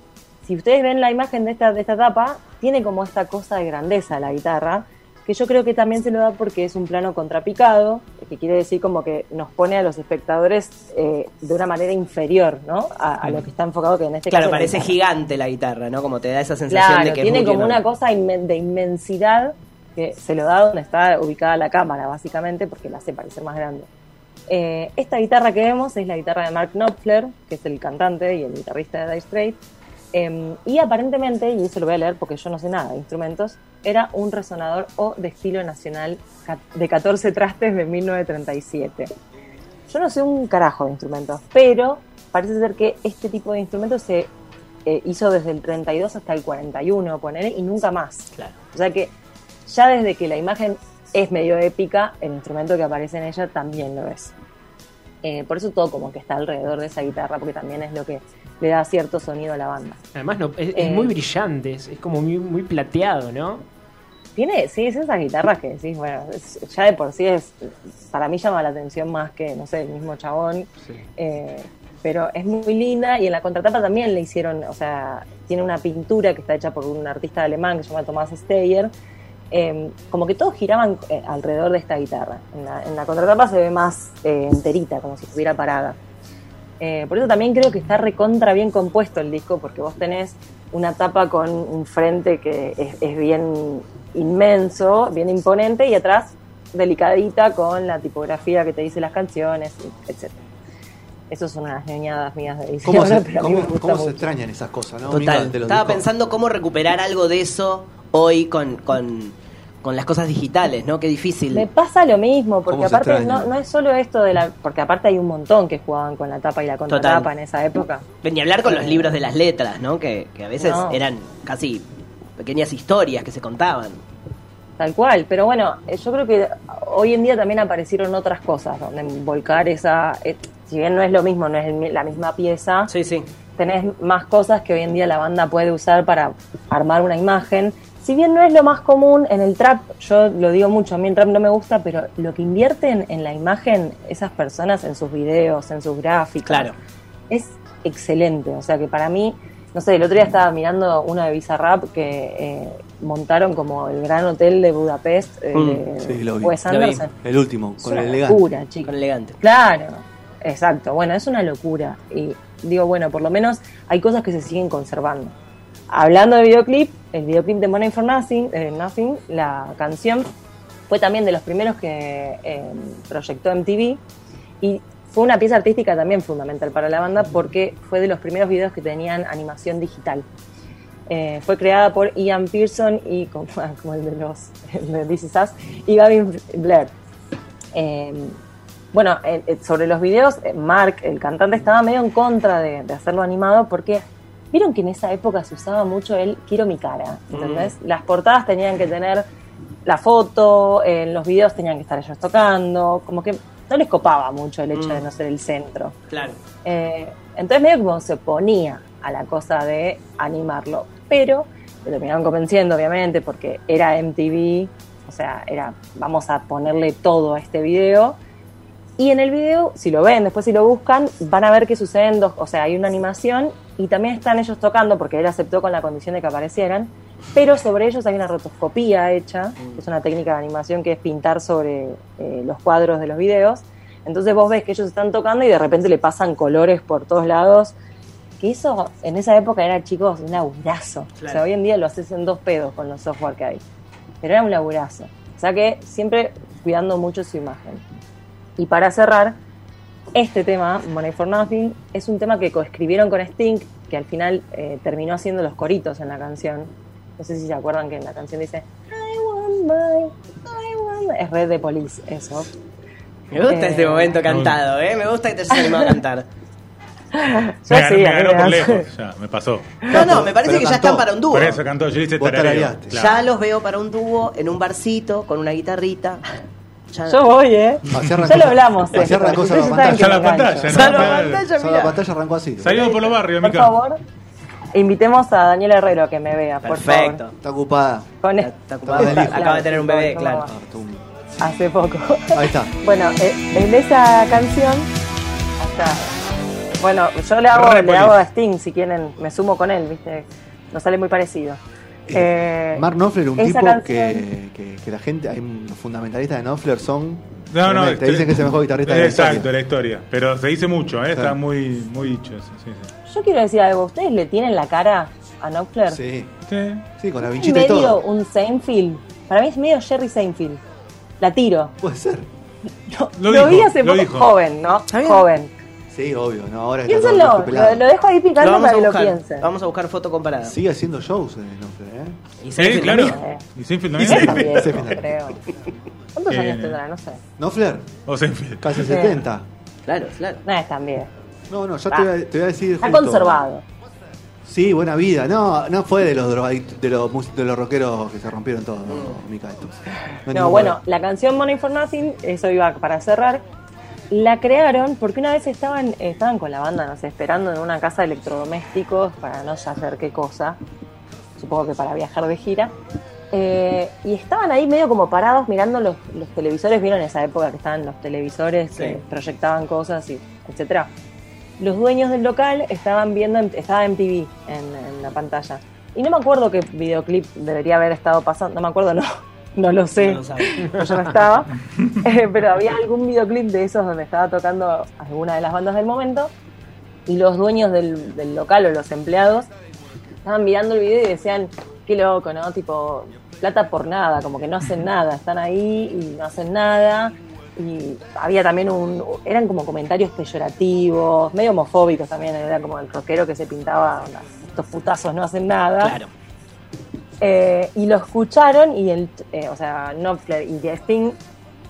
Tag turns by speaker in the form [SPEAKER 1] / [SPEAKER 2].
[SPEAKER 1] si ustedes ven la imagen de esta, de esta tapa, tiene como esta cosa de grandeza la guitarra, que yo creo que también se lo da porque es un plano contrapicado, que quiere decir como que nos pone a los espectadores eh, de una manera inferior, ¿no? A, a lo que está enfocado que en este
[SPEAKER 2] Mm. Claro,
[SPEAKER 1] caso.
[SPEAKER 2] parece
[SPEAKER 1] gigante
[SPEAKER 2] gigante la guitarra, ¿no? Como te da esa sensación
[SPEAKER 1] Claro,
[SPEAKER 2] de que es
[SPEAKER 1] tiene
[SPEAKER 2] muy
[SPEAKER 1] como
[SPEAKER 2] enorme.
[SPEAKER 1] una cosa inmen- de inmensidad que se lo da donde está ubicada la cámara, básicamente, porque la hace parecer más grande. Eh, esta guitarra que vemos es la guitarra de Mark Knopfler, que es el cantante y el guitarrista de Dire Straits. Eh, y aparentemente, y eso lo voy a leer porque yo no sé nada de instrumentos, era un resonador O de estilo nacional ca- de 14 trastes de 1937. Yo no sé un carajo de instrumentos, pero parece ser que este tipo de instrumentos se eh, hizo desde el 32 hasta el 41, poner, y nunca más.
[SPEAKER 2] Claro.
[SPEAKER 1] O sea que ya desde que la imagen es medio épica, el instrumento que aparece en ella también lo es. Eh, por eso todo como que está alrededor de esa guitarra, porque también es lo que le da cierto sonido a la banda.
[SPEAKER 3] Además, no, es, es
[SPEAKER 1] Eh.
[SPEAKER 3] muy brillante, es, es como muy, muy plateado, ¿no?
[SPEAKER 1] Tiene, sí, es esas guitarras que decís, bueno, es- ya de por sí es, para mí llama la atención más que, no sé, el mismo chabón. Eh, pero es muy linda y en la contratapa también le hicieron, o sea, tiene una pintura que está hecha por un artista alemán que se llama Tomás Steyer. Eh, como que todos giraban eh, alrededor de esta guitarra. En la, en la contratapa se ve más eh, enterita, como si estuviera parada. Eh, por eso también creo que está recontra bien compuesto el disco, porque vos tenés una tapa con un frente que es, es bien inmenso, bien imponente, y atrás delicadita con la tipografía que te dice las canciones, etc. Eso son unas ñoñadas mías de
[SPEAKER 4] ¿Cómo,
[SPEAKER 1] ahora,
[SPEAKER 4] se,
[SPEAKER 1] pero a mí me
[SPEAKER 4] cómo-
[SPEAKER 1] gusta
[SPEAKER 4] cómo se
[SPEAKER 1] mucho.
[SPEAKER 4] extrañan esas cosas, no?
[SPEAKER 2] Total.
[SPEAKER 4] Únicamente los
[SPEAKER 2] Estaba
[SPEAKER 4] discos.
[SPEAKER 2] pensando cómo recuperar algo de eso hoy con, con, con las cosas digitales, ¿no? Qué difícil.
[SPEAKER 1] Me pasa lo mismo, porque
[SPEAKER 4] ¿Cómo se
[SPEAKER 1] aparte
[SPEAKER 4] extraña?
[SPEAKER 1] no, no es solo esto de la... Porque aparte hay un montón que jugaban con la tapa y la contratapa en esa época.
[SPEAKER 2] Ni hablar con los libros de las letras, ¿no? Que, que a veces
[SPEAKER 1] No.
[SPEAKER 2] eran casi pequeñas historias que se contaban.
[SPEAKER 1] Tal cual, pero bueno, eh, yo creo que hoy en día también aparecieron otras cosas donde volcar esa, eh, si bien no es lo mismo, no es el mi- la misma pieza,
[SPEAKER 2] Sí, sí.
[SPEAKER 1] tenés más cosas que hoy en día la banda puede usar para armar una imagen. Si bien no es lo más común en el trap, yo lo digo mucho, a mí el trap no me gusta, pero lo que invierten en la imagen esas personas en sus videos, en sus gráficas,
[SPEAKER 2] Claro.
[SPEAKER 1] es excelente. O sea que para mí, no sé, el otro día estaba mirando una de Bizarrap que eh, montaron como el gran hotel de Budapest eh,
[SPEAKER 4] Mm, sí, lo
[SPEAKER 1] de
[SPEAKER 4] vi.
[SPEAKER 1] Wes
[SPEAKER 2] Lo vi.
[SPEAKER 1] Anderson.
[SPEAKER 4] El último,
[SPEAKER 1] Es
[SPEAKER 4] con
[SPEAKER 1] una
[SPEAKER 4] el elegante.
[SPEAKER 1] locura, chicos.
[SPEAKER 2] Con elegante.
[SPEAKER 1] Claro, exacto. Bueno, es una locura. Y digo, bueno, por lo menos hay cosas que se siguen conservando. Hablando de videoclip, el videoclip de Money for Nothing, eh, Nothing la canción, fue también de los primeros que eh, proyectó MTV y fue una pieza artística también fundamental para la banda porque fue de los primeros videos que tenían animación digital. Eh, fue creada por Ian Pearson y como, como el de los el de This Is Us, y Gavin Blair. Eh, bueno, eh, eh, sobre los videos, eh, Mark, el cantante, estaba medio en contra de, de hacerlo animado porque vieron que en esa época se usaba mucho el quiero mi cara, ¿entendés? Las portadas tenían que tener la foto, en los videos tenían que estar ellos tocando, como que no les copaba mucho el hecho de no ser el centro.
[SPEAKER 2] Claro.
[SPEAKER 1] Eh, entonces medio como se oponía a la cosa de animarlo, pero lo terminaron convenciendo obviamente porque era MTV, o sea, era vamos a ponerle todo a este video. Y en el video, si lo ven, después si lo buscan, van a ver que suceden dos, o sea, hay una animación y también están ellos tocando porque él aceptó con la condición de que aparecieran, pero sobre ellos hay una rotoscopía hecha, que es una técnica de animación que es pintar sobre eh, los cuadros de los videos. Entonces vos ves que ellos están tocando y de repente le pasan colores por todos lados. Que eso en esa época era, chicos, un laburazo. O sea, hoy en día lo haces en dos pedos con los software que hay. Pero era un laburazo. O sea que siempre cuidando mucho su imagen. Y para cerrar, este tema, Money for Nothing, es un tema que coescribieron con Sting, que al final eh, terminó haciendo los coritos en la canción. No sé si se acuerdan que en la canción dice I want my, I want my". Es red de police, eso.
[SPEAKER 2] Me gusta
[SPEAKER 1] Eh,
[SPEAKER 2] este momento cantado, ¿eh? Me gusta que te hayas animado a cantar.
[SPEAKER 1] Yo
[SPEAKER 5] Me ganó,
[SPEAKER 1] sí,
[SPEAKER 5] me
[SPEAKER 1] a mí
[SPEAKER 5] ganó
[SPEAKER 1] me
[SPEAKER 5] por
[SPEAKER 1] hace-
[SPEAKER 5] lejos, ya, me pasó.
[SPEAKER 2] No, no, me parece
[SPEAKER 4] Pero
[SPEAKER 2] que ya
[SPEAKER 4] cantó.
[SPEAKER 2] están para un dúo.
[SPEAKER 5] Por eso cantó, yo le hice
[SPEAKER 4] Vos
[SPEAKER 5] tarareo.
[SPEAKER 4] tarareaste.
[SPEAKER 5] Claro.
[SPEAKER 2] Ya los veo para un dúo en un barcito con una guitarrita. Ya,
[SPEAKER 1] Yo voy, ¿eh?
[SPEAKER 4] Así
[SPEAKER 1] Ya
[SPEAKER 4] arrancó-
[SPEAKER 1] lo hablamos.
[SPEAKER 4] así
[SPEAKER 1] esto.
[SPEAKER 4] arrancó
[SPEAKER 1] Ustedes
[SPEAKER 4] Sala
[SPEAKER 1] saben
[SPEAKER 4] Pantalla.
[SPEAKER 1] que me engancho.
[SPEAKER 5] Sala Pantalla,
[SPEAKER 2] Sala
[SPEAKER 5] ¿no? Claro.
[SPEAKER 2] pantalla,
[SPEAKER 4] Solo la
[SPEAKER 2] mirá.
[SPEAKER 4] pantalla arrancó así.
[SPEAKER 5] Salimos por los barrios,
[SPEAKER 1] Por
[SPEAKER 5] Mica.
[SPEAKER 1] favor, invitemos a Daniel Herrero que me vea, por
[SPEAKER 2] Perfecto.
[SPEAKER 4] Está ocupada.
[SPEAKER 1] favor. Con
[SPEAKER 2] Está- está ocupada,
[SPEAKER 4] Está-
[SPEAKER 2] acaba de tener un bebé, claro.
[SPEAKER 4] Ah, tú.
[SPEAKER 1] Hace poco.
[SPEAKER 4] Ahí está.
[SPEAKER 1] Bueno, eh, en esa canción. hasta- Bueno, yo le hago,
[SPEAKER 5] Repoli.
[SPEAKER 1] le hago a Sting si quieren, me sumo con él, ¿viste? Nos sale muy parecido. Eh,
[SPEAKER 4] Mark Knopfler era un
[SPEAKER 1] esa
[SPEAKER 4] tipo
[SPEAKER 1] canción-
[SPEAKER 4] que, que, que la gente, hay un- los fundamentalistas de Knopfler son.
[SPEAKER 5] No, no,
[SPEAKER 4] Te dicen que es el mejor guitarrista de la
[SPEAKER 5] Exacto,
[SPEAKER 4] historia.
[SPEAKER 5] la historia. Pero se dice mucho, ¿eh?
[SPEAKER 4] Claro.
[SPEAKER 5] Está muy, muy dicho. eso, Sí, sí.
[SPEAKER 1] Yo quiero decir algo, ¿ustedes le tienen la cara a Knopfler?
[SPEAKER 4] Sí,
[SPEAKER 5] Sí.
[SPEAKER 4] sí, con la
[SPEAKER 1] Es
[SPEAKER 4] vinchita y
[SPEAKER 1] medio
[SPEAKER 4] todo.
[SPEAKER 1] un Seinfeld. Para mí es medio Jerry Seinfeld. La tiro.
[SPEAKER 4] Puede ser.
[SPEAKER 1] No,
[SPEAKER 5] Lo
[SPEAKER 1] Lo,
[SPEAKER 5] dijo,
[SPEAKER 1] vi hace
[SPEAKER 5] lo
[SPEAKER 1] poco
[SPEAKER 5] dijo.
[SPEAKER 1] joven, ¿no?
[SPEAKER 2] bien.
[SPEAKER 1] Joven.
[SPEAKER 4] Sí, obvio, no, ahora está todo
[SPEAKER 1] Piénsenlo,
[SPEAKER 4] rojo pelado.
[SPEAKER 1] lo, lo dejo ahí
[SPEAKER 2] Lo
[SPEAKER 1] picando
[SPEAKER 2] vamos
[SPEAKER 1] para
[SPEAKER 2] a
[SPEAKER 1] que lo
[SPEAKER 2] buscar.
[SPEAKER 1] piensen.
[SPEAKER 2] Vamos a buscar foto comparada.
[SPEAKER 4] Sigue haciendo shows de Knopfler, ¿eh?
[SPEAKER 2] Y se
[SPEAKER 5] Sí,
[SPEAKER 2] hace
[SPEAKER 5] claro.
[SPEAKER 2] lo mismo.
[SPEAKER 5] ¿Y Seinfeld
[SPEAKER 1] Yo
[SPEAKER 5] también?
[SPEAKER 1] también,
[SPEAKER 4] Sí.
[SPEAKER 1] no creo. ¿Cuántos
[SPEAKER 5] Eh,
[SPEAKER 1] años tendrá? No sé.
[SPEAKER 4] Knopfler,
[SPEAKER 5] O Seinfeld.
[SPEAKER 4] casi
[SPEAKER 1] Sí.
[SPEAKER 4] 70.
[SPEAKER 2] Claro, claro.
[SPEAKER 1] No es tan viejo.
[SPEAKER 4] No, no, ya
[SPEAKER 1] Va.
[SPEAKER 4] te voy, a, te voy a decir.
[SPEAKER 1] Está
[SPEAKER 4] justo.
[SPEAKER 1] conservado.
[SPEAKER 4] Sí, buena vida. No, no fue de los drogadictos, de los, mus- de los rockeros que se rompieron todos, Mica. Estos. hay
[SPEAKER 1] No,
[SPEAKER 4] ningún
[SPEAKER 1] bueno,
[SPEAKER 4] problema.
[SPEAKER 1] la canción Money for Nothing, eso iba para cerrar, la crearon porque una vez estaban, estaban con la banda, no sé, esperando en una casa de electrodomésticos para no saber qué cosa, supongo que para viajar de gira, eh, y estaban ahí medio como parados mirando los, los televisores, vieron esa época que estaban los televisores, que proyectaban cosas y etcétera. Los dueños del local estaban viendo, estaba MTV en, en la pantalla. Y no me acuerdo qué videoclip debería haber estado pasando, no me acuerdo, no, no lo sé.
[SPEAKER 2] No lo sabe.
[SPEAKER 1] Pues yo no estaba, Eh, pero había algún videoclip de esos donde estaba tocando alguna de las bandas del momento y los dueños del, del local o los empleados estaban mirando el video y decían, qué loco, ¿no? Tipo, plata por nada, como que no hacen nada, están ahí y no hacen nada. Y había también un, eran como comentarios peyorativos, medio homofóbicos también, era como el rockero que se pintaba, onda, estos putazos no hacen nada.
[SPEAKER 2] Claro.
[SPEAKER 1] Eh, y lo escucharon y el, eh, o sea, Knopfler y Sting,